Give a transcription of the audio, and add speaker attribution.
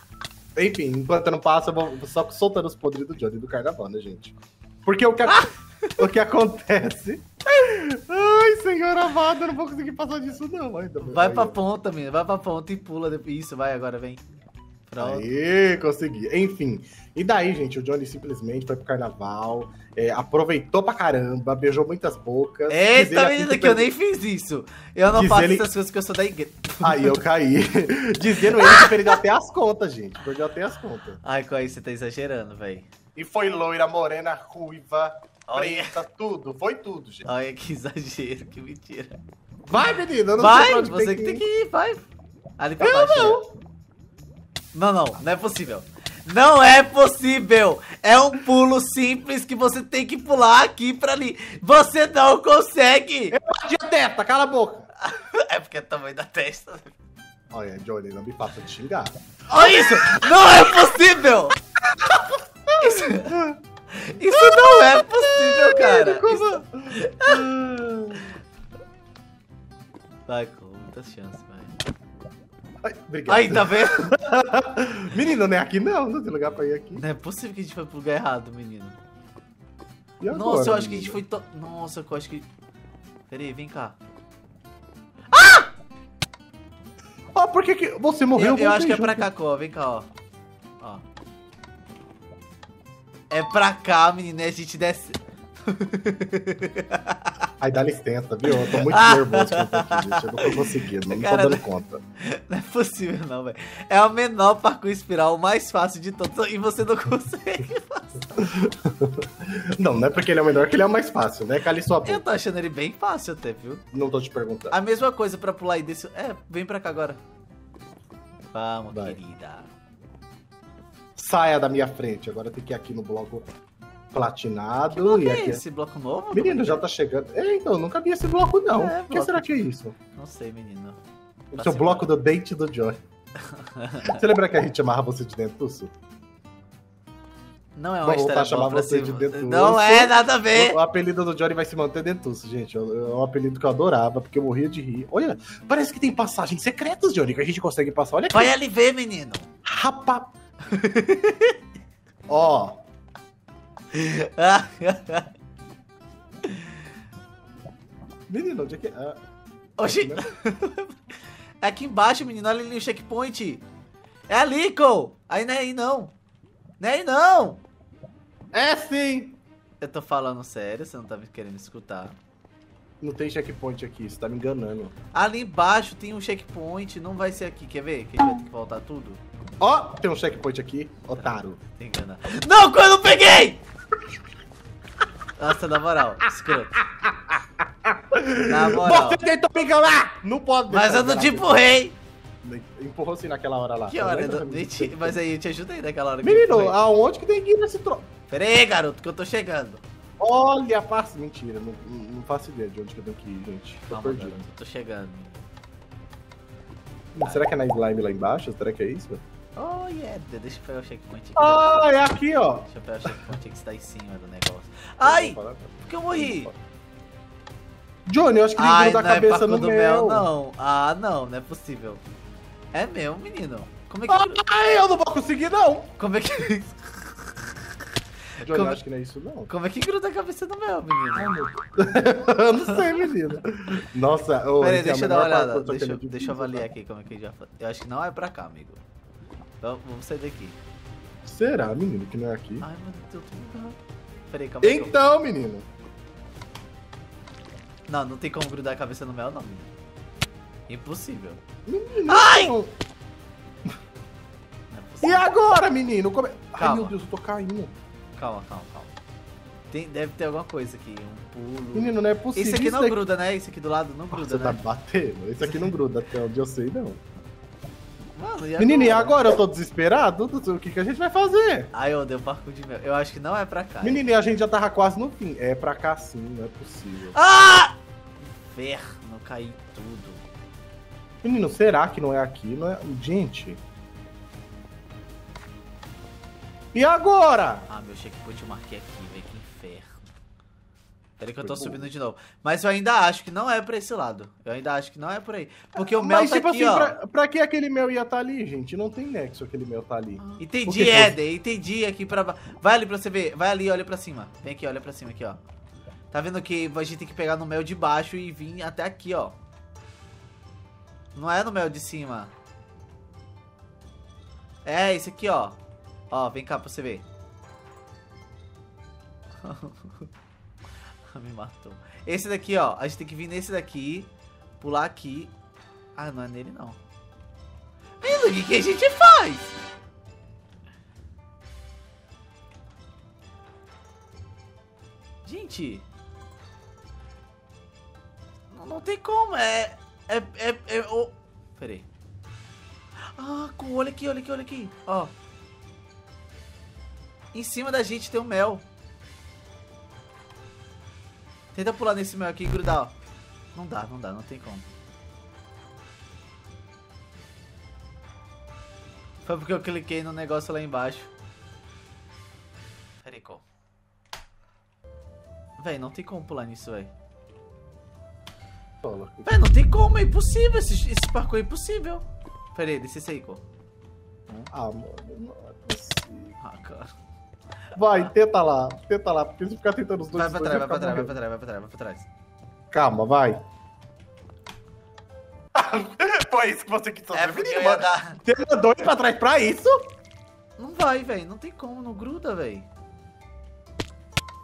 Speaker 1: Enfim, enquanto eu não passo, eu vou só soltando os podres do Johnny do carnaval, né, gente? Porque o que, a... o que acontece Ai, senhor amado, eu não vou conseguir passar disso, não. Ainda
Speaker 2: vai pra ponta, menina. Vai pra ponta e pula. Isso, vai agora, vem.
Speaker 1: Pronto. Aí, consegui. Enfim. E daí, gente, o Johnny simplesmente foi pro carnaval, é, aproveitou pra caramba, beijou muitas bocas.
Speaker 2: Eita, menina, que eu nem fiz isso. Eu não faço ele... essas coisas que eu sou da igreja.
Speaker 1: Aí eu caí. Dizendo ele que perdeu até as contas, gente. Perdeu até as contas.
Speaker 2: Ai, com aí você tá exagerando, velho.
Speaker 1: E foi loira, morena, ruiva, preta, tudo. Foi tudo, gente.
Speaker 2: Olha que exagero, que mentira.
Speaker 1: Vai, menina, eu não
Speaker 2: vai,
Speaker 1: sei pra
Speaker 2: onde você tem que, tem que ir, vai. Ali pra eu baixo. Não. Não, não, não é possível. Não é possível! É um pulo simples que você tem que pular aqui pra ali. Você não consegue!
Speaker 1: Eu bati a testa, cala a boca!
Speaker 2: é porque é o tamanho da testa.
Speaker 1: Olha, Johnny, não me faça de xingar.
Speaker 2: Olha isso! Não é possível! Isso, isso não é possível, cara. Como... Isso... Vai, com muitas chances, vai.
Speaker 1: Ai, obrigado.
Speaker 2: Aí, tá vendo?
Speaker 1: menino, não é aqui não, não tem lugar pra ir aqui.
Speaker 2: Não é possível que a gente foi pro lugar errado, menino. Agora, Nossa, eu acho que a gente foi... To... Nossa, eu acho que... Pera aí, vem cá.
Speaker 1: Ah! Oh, por que, que você morreu?
Speaker 2: Eu, eu acho que é pra cá, Có. Vem cá, ó. Ó. É pra cá, menina, a gente desce.
Speaker 1: Ai, dá licença, viu? Eu tô muito nervoso com isso aqui, gente. Eu não tô conseguindo, não Cara, tô dando conta.
Speaker 2: Não é possível, não, velho. É o menor parkour espiral, o mais fácil de todos, e você não consegue fazer.
Speaker 1: Não, não é porque ele é o menor que ele é o mais fácil, né? Cale sua
Speaker 2: Eu
Speaker 1: boca.
Speaker 2: tô achando ele bem fácil até, viu?
Speaker 1: Não tô te perguntando.
Speaker 2: A mesma coisa pra pular aí desse... É, vem pra cá agora. Vamos,
Speaker 1: Vai.
Speaker 2: querida.
Speaker 1: Saia da minha frente. Agora tem que ir aqui no bloco platinado. e
Speaker 2: é
Speaker 1: aqui.
Speaker 2: esse? Bloco novo?
Speaker 1: Menino, já tá chegando. É, então, nunca vi esse bloco, não.
Speaker 2: É,
Speaker 1: o que
Speaker 2: bloco.
Speaker 1: será que é isso?
Speaker 2: Não sei, menino.
Speaker 1: O
Speaker 2: Pra
Speaker 1: seu bloco do date do Joy. você lembra que a gente chamava você de dentuço?
Speaker 2: Não é uma
Speaker 1: Vamos voltar a chamar você de dentuço.
Speaker 2: Não é nada a ver.
Speaker 1: O, o apelido do Johnny vai se manter dentuço, gente. É um apelido que eu adorava, porque eu morria de rir. Olha, parece que tem passagens secretas, Johnny, que a gente consegue passar. Olha aqui.
Speaker 2: Vai ali ver, menino.
Speaker 1: Rapa. Ó, menino, onde é que. Ah,
Speaker 2: Oxi. É aqui embaixo, menino. Olha ali o checkpoint. É ali, Cole. Aí não é aí, não. Não é aí, não.
Speaker 1: é sim!
Speaker 2: Eu tô falando sério, você não tá querendo escutar.
Speaker 1: Não tem checkpoint aqui, você tá me enganando.
Speaker 2: Ali embaixo tem um checkpoint. Não vai ser aqui. Quer ver? Que a gente vai ter que voltar tudo.
Speaker 1: Ó, tem um checkpoint aqui, otário.
Speaker 2: Enganar. Não, quando eu peguei! Nossa, na moral, escroto. Na moral.
Speaker 1: Você tentou me enganar! Não pode
Speaker 2: Mas eu não te empurrei.
Speaker 1: Empurrou assim naquela hora lá.
Speaker 2: Que hora? Eu não- te- Mas aí eu te ajudei naquela hora
Speaker 1: Menino, aonde que tem que ir nesse troço?
Speaker 2: Pera aí, garoto, que eu tô chegando.
Speaker 1: Olha, passa. Mentira, não, não faço ideia de onde que eu tenho que ir, gente. Tô
Speaker 2: Calma,
Speaker 1: perdido.
Speaker 2: garoto, eu tô chegando.
Speaker 1: Será que é na slime lá embaixo? Será que é isso?
Speaker 2: Oh, yeah. Deixa eu pegar o checkpoint aqui.
Speaker 1: Ah, é aqui, ó.
Speaker 2: Deixa eu pegar o checkpoint aqui que está em cima do negócio. Ai,
Speaker 1: falar.
Speaker 2: por que eu morri?
Speaker 1: Johnny, eu acho que ele
Speaker 2: Ai,
Speaker 1: gruda
Speaker 2: não
Speaker 1: a
Speaker 2: é
Speaker 1: cabeça no
Speaker 2: do
Speaker 1: mel.
Speaker 2: mel, não. Ah, não, não é possível. É meu, menino. Como é que...
Speaker 1: Ai, eu não vou conseguir, não.
Speaker 2: Como é que...
Speaker 1: Johnny,
Speaker 2: Como-
Speaker 1: eu acho que não é isso, não.
Speaker 2: Como é que gruda a cabeça no mel, menino?
Speaker 1: eu não sei, menino. Nossa, ô,
Speaker 2: Pera aí,
Speaker 1: esse é a
Speaker 2: deixa eu dar uma
Speaker 1: menor
Speaker 2: olhada. Deixa,
Speaker 1: é
Speaker 2: deixa eu avaliar
Speaker 1: tá?
Speaker 2: aqui como é que já faz. Eu acho que não é pra cá, amigo. Então, vamos sair daqui.
Speaker 1: Será, menino, que não é aqui?
Speaker 2: Ai, meu Deus, tudo errado. Pera aí, calma aí.
Speaker 1: Então, menino.
Speaker 2: Não, não tem como grudar a cabeça no mel, não, menino. Impossível.
Speaker 1: menino
Speaker 2: Ai! Não é
Speaker 1: E agora, menino? Como é... Ai,
Speaker 2: Calma.
Speaker 1: meu Deus, eu tô caindo.
Speaker 2: Calma, calma, calma. Tem, deve ter alguma coisa aqui, um pulo.
Speaker 1: Menino, não é possível.
Speaker 2: Esse aqui
Speaker 1: isso
Speaker 2: não
Speaker 1: daqui-
Speaker 2: gruda, né? Esse aqui do lado não gruda,
Speaker 1: Você tá
Speaker 2: né?
Speaker 1: batendo? Esse aqui não gruda, até onde eu sei, não.
Speaker 2: Mano, e
Speaker 1: Menino, e agora eu tô desesperado? O que, que a gente vai fazer?
Speaker 2: Ai, eu dei o parco de mel. Eu acho que não é pra cá.
Speaker 1: Menino, e a gente já tava quase no fim. É pra cá sim, não é possível.
Speaker 2: Ah! Inferno, caí tudo.
Speaker 1: Menino, será que não é aqui? Não é... Gente. E agora?
Speaker 2: Ah, meu checkpoint eu marquei aqui, velho. Que inferno. Peraí que eu tô
Speaker 1: Foi bom.
Speaker 2: subindo de novo. Mas eu ainda acho que não é pra esse lado. Eu ainda acho que não é por aí. Porque o mel
Speaker 1: Mas,
Speaker 2: tá
Speaker 1: tipo
Speaker 2: aqui,
Speaker 1: assim,
Speaker 2: ó.
Speaker 1: pra, pra que aquele mel ia estar ali, gente? Não tem nexo aquele mel tá ali. Por
Speaker 2: Entendi,
Speaker 1: que
Speaker 2: Éder. Entendi aqui pra ba- Vai ali pra você ver. Vai ali, olha pra cima. Vem aqui, olha pra cima aqui, ó. Tá vendo que a gente tem que pegar no mel de baixo e vir até aqui, ó. Não é no mel de cima. É, esse aqui, ó. Ó, vem cá pra você ver. Me matou. Esse daqui, ó. A gente tem que vir nesse daqui. Pular aqui. Ah, não é nele, não. Menino, o que, que a gente faz? Gente. Não, não tem como. É. É. É. é o... Pera aí. Ah, olha aqui, olha aqui, olha aqui. Ó. Em cima da gente tem um mel. Tenta pular nesse mel aqui e grudar, ó. Não dá, não dá, não tem como. Foi porque eu cliquei no negócio lá embaixo. Peraí, qual? Véi, não tem como pular nisso, véi. Véi, não tem como, é impossível. Esse, esse parkour é impossível. Pera aí, desce esse aí, qual?
Speaker 1: Ah, mano, não é possível.
Speaker 2: Ah, cara.
Speaker 1: Vai, tenta lá, tenta lá, porque se ficar tentando os dois,
Speaker 2: Vai pra
Speaker 1: dois
Speaker 2: trás, vai
Speaker 1: ficar
Speaker 2: pra trás, vai pra trás, vai pra trás, vai pra trás.
Speaker 1: Calma, vai. Foi isso que você quis
Speaker 2: É porque eu ia dar.
Speaker 1: Você mandou ir pra trás pra isso?
Speaker 2: Não vai, véi. Não tem como, não gruda, véi.